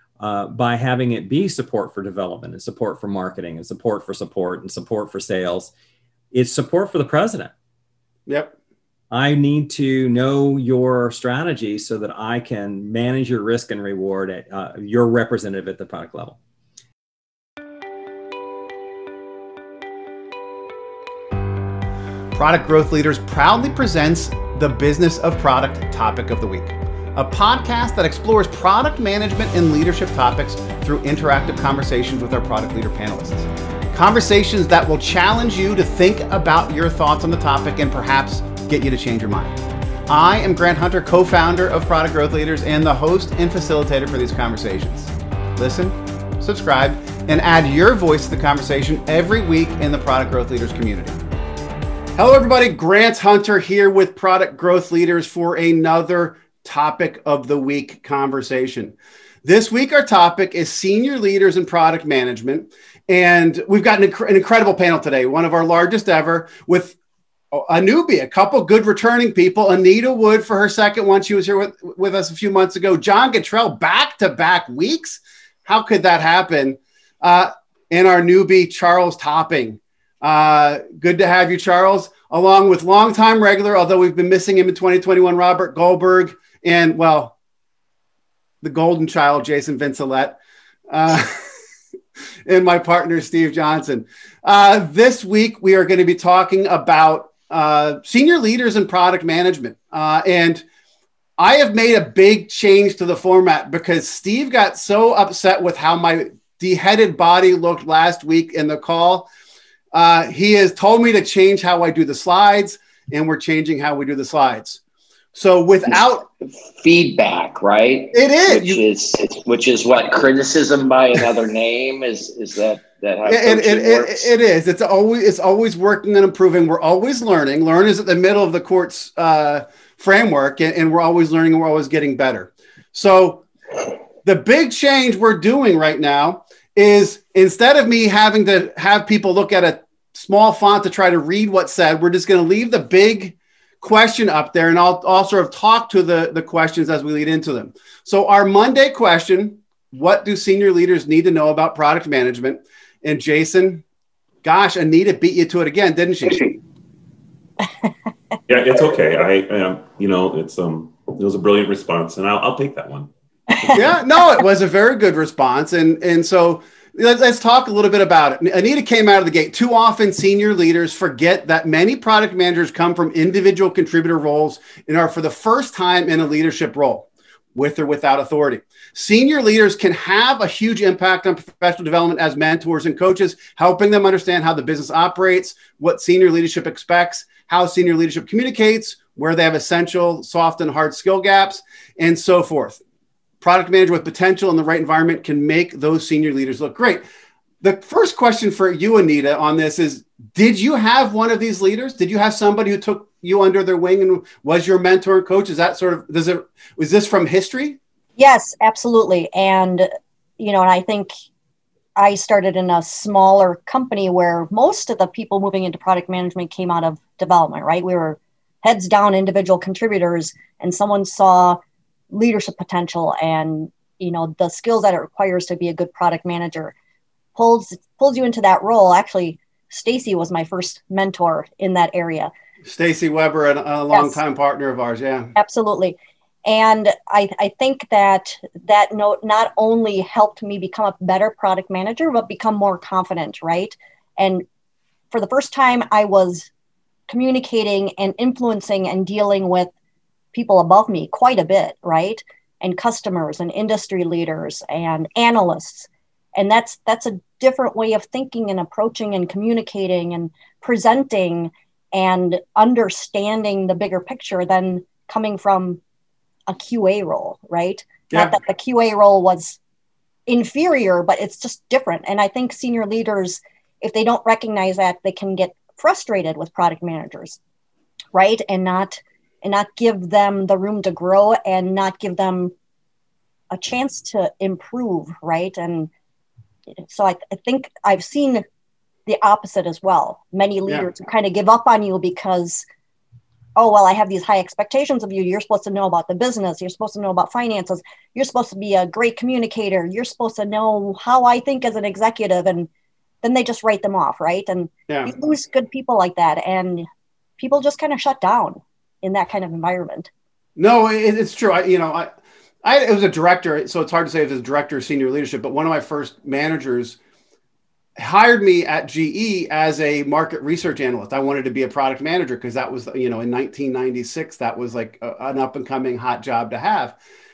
uh, by having it be support for development and support for marketing and support for support and support for sales. It's support for the president. Yep. I need to know your strategy so that I can manage your risk and reward at uh, your representative at the product level. Product Growth Leaders proudly presents the Business of Product Topic of the Week, a podcast that explores product management and leadership topics through interactive conversations with our product leader panelists. Conversations that will challenge you to think about your thoughts on the topic and perhaps get you to change your mind. I am Grant Hunter, co founder of Product Growth Leaders and the host and facilitator for these conversations. Listen, subscribe, and add your voice to the conversation every week in the Product Growth Leaders community. Hello, everybody. Grant Hunter here with Product Growth Leaders for another topic of the week conversation. This week, our topic is senior leaders in product management. And we've got an, inc- an incredible panel today, one of our largest ever, with a newbie, a couple good returning people. Anita Wood for her second one. She was here with, with us a few months ago. Jon Gatrell back to back weeks. How could that happen? Uh, and our newbie, Charles Topping. Uh, good to have you, Charles, along with longtime regular, although we've been missing him in 2021, Robert Goldberg, and well, the golden child, Jason Vincelette. Uh, and my partner, Steve Johnson. Uh, this week, we are going to be talking about uh, senior leaders in product management. Uh, and I have made a big change to the format because Steve got so upset with how my deheaded body looked last week in the call. Uh, he has told me to change how I do the slides, and we're changing how we do the slides. So without feedback, right? It is. Which you, is which is what criticism by another name is. Is that that how it, it, it, it is. It's always it's always working and improving. We're always learning. Learn is at the middle of the court's uh, framework, and, and we're always learning. and We're always getting better. So the big change we're doing right now is instead of me having to have people look at a small font to try to read what's said, we're just going to leave the big question up there and I'll, I'll sort of talk to the, the questions as we lead into them. So, our Monday question What do senior leaders need to know about product management? And Jason, gosh, Anita beat you to it again, didn't she? yeah, it's okay. I, um, you know, it's um, it was a brilliant response, and I'll, I'll take that one. yeah, no, it was a very good response, and and so Let's talk a little bit about it. Anita came out of the gate. Too often, senior leaders forget that many product managers come from individual contributor roles and are for the first time in a leadership role, with or without authority. Senior leaders can have a huge impact on professional development as mentors and coaches, helping them understand how the business operates, what senior leadership expects, how senior leadership communicates, where they have essential soft and hard skill gaps, and so forth product manager with potential in the right environment can make those senior leaders look great. The first question for you, Anita, on this is Did you have one of these leaders? Did you have somebody who took you under their wing and was your mentor and coach? Is that sort of, does it, was this from history? Yes, absolutely. And, you know, and I think I started in a smaller company where most of the people moving into product management came out of development, right? We were heads down individual contributors, and someone saw leadership potential and you know the skills that it requires to be a good product manager pulls pulls you into that role. Actually stacy was my first mentor in that area. Stacy weber a, a long-time yes. partner of ours yeah. Absolutely. And I, I think that that note not only helped me become a better product manager but become more confident right? And for the first time i was communicating and influencing and dealing with people above me quite a bit, right? And customers and industry leaders and analysts. And that's that's a different way of thinking and approaching and communicating and presenting and understanding the bigger picture than coming from a QA role, right? Yeah. Not that the QA role was inferior, but it's just different. And I think senior leaders, if they don't recognize that, they can get frustrated with product managers, right? And not and not give them the room to grow and not give them a chance to improve right? And so i, I think i've seen the opposite as well. Many leaders yeah. kind of give up on you because oh well i have these high expectations of you. You're supposed to know about the business. You're supposed to know about finances. You're supposed to be a great communicator. You're supposed to know how i think as an executive. And then they just write them off right? And yeah. you lose good people like that and people just kind of shut down in that kind of environment no it, it's true i you know i I was a director, so it's hard to say if it's director or senior leadership, but one of my first managers hired me at GE as a market research analyst. I wanted to be a product manager because that was, you know, in 1996, that was like a, an up and coming hot job to have.